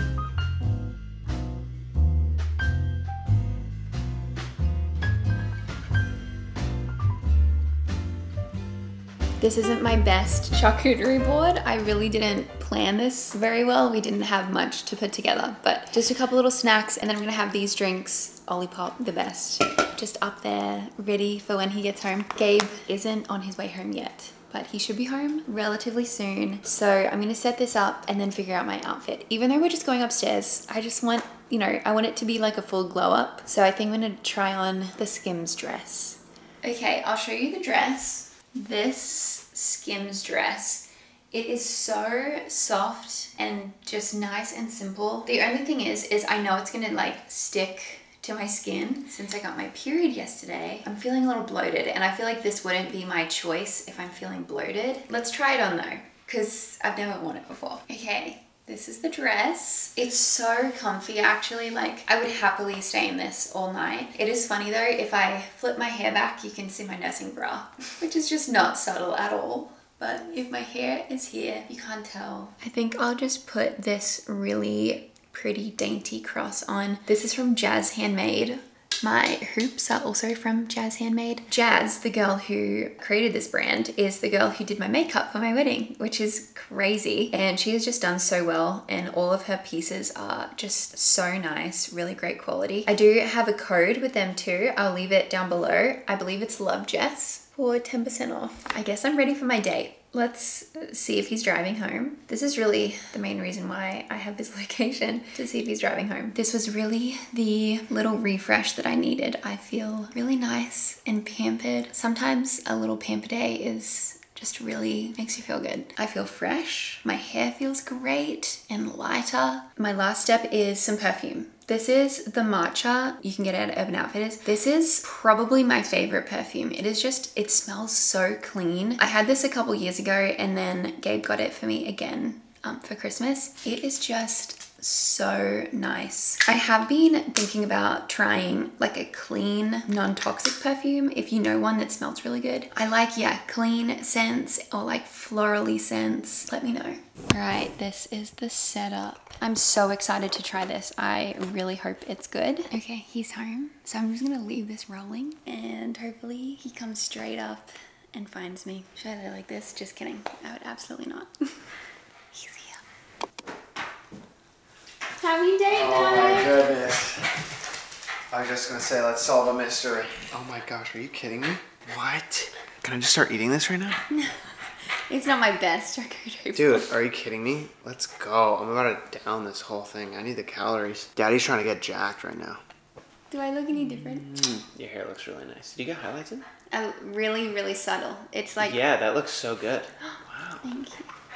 This isn't my best charcuterie board. I really didn't plan this very well. We didn't have much to put together, but just a couple little snacks and then I'm gonna have these drinks, Olipop, the best, just up there, ready for when he gets home. Gabe isn't on his way home yet but he should be home relatively soon. So I'm gonna set this up and then figure out my outfit. Even though we're just going upstairs, I just want you know, I want it to be like a full glow up. So I think I'm gonna try on the Skims dress. Okay, I'll show you the dress. This Skims dress. It is so soft and just nice and simple. The only thing is, is I know it's gonna like stick to my skin since I got my period yesterday. I'm feeling a little bloated and I feel like this wouldn't be my choice if I'm feeling bloated. Let's try it on though, because I've never worn it before. Okay, this is the dress. It's so comfy actually, like I would happily stay in this all night. It is funny though, if I flip my hair back, you can see my nursing bra, which is just not subtle at all. But if my hair is here, you can't tell. I think I'll just put this really pretty dainty cross on. This is from Jaz Handmade. My hoops are also from Jaz Handmade. Jaz, the girl who created this brand, is the girl who did my makeup for my wedding, which is crazy. And she has just done so well and all of her pieces are just so nice, really great quality. I do have a code with them too. I'll leave it down below. I believe it's Love Jess for 10% off. I guess I'm ready for my date. Let's see if he's driving home. This is really the main reason why I have this location to see if he's driving home. This was really the little refresh that I needed. I feel really nice and pampered. Sometimes a little pamper day is just really makes you feel good. I feel fresh. My hair feels great and lighter. My last step is some perfume. This is the Matcha. You can get it at Urban Outfitters. This is probably my favorite perfume. It is just, it smells so clean. I had this a couple years ago and then Gabe got it for me again um, for Christmas. It is just so nice. I have been thinking about trying like a clean, non-toxic perfume. If you know one that smells really good. I like, yeah, clean scents or like florally scents. Let me know. All right, this is the setup. I'm so excited to try this. I really hope it's good. Okay, he's home. So I'm just gonna leave this rolling and hopefully he comes straight up and finds me. Should I like this? Just kidding. I would absolutely not. he's here. Happy date Oh my goodness. I was just gonna say, let's solve a mystery. Oh my gosh, are you kidding me? What? Can I just start eating this right now? It's not my best charcuterie. Dude, are you kidding me? Let's go. I'm about to down this whole thing. I need the calories. Daddy's trying to get jacked right now. Do I look any different? Your hair looks really nice. Did you get highlights in? Uh, really, really subtle. It's like, yeah, that looks so good. Wow. thank you.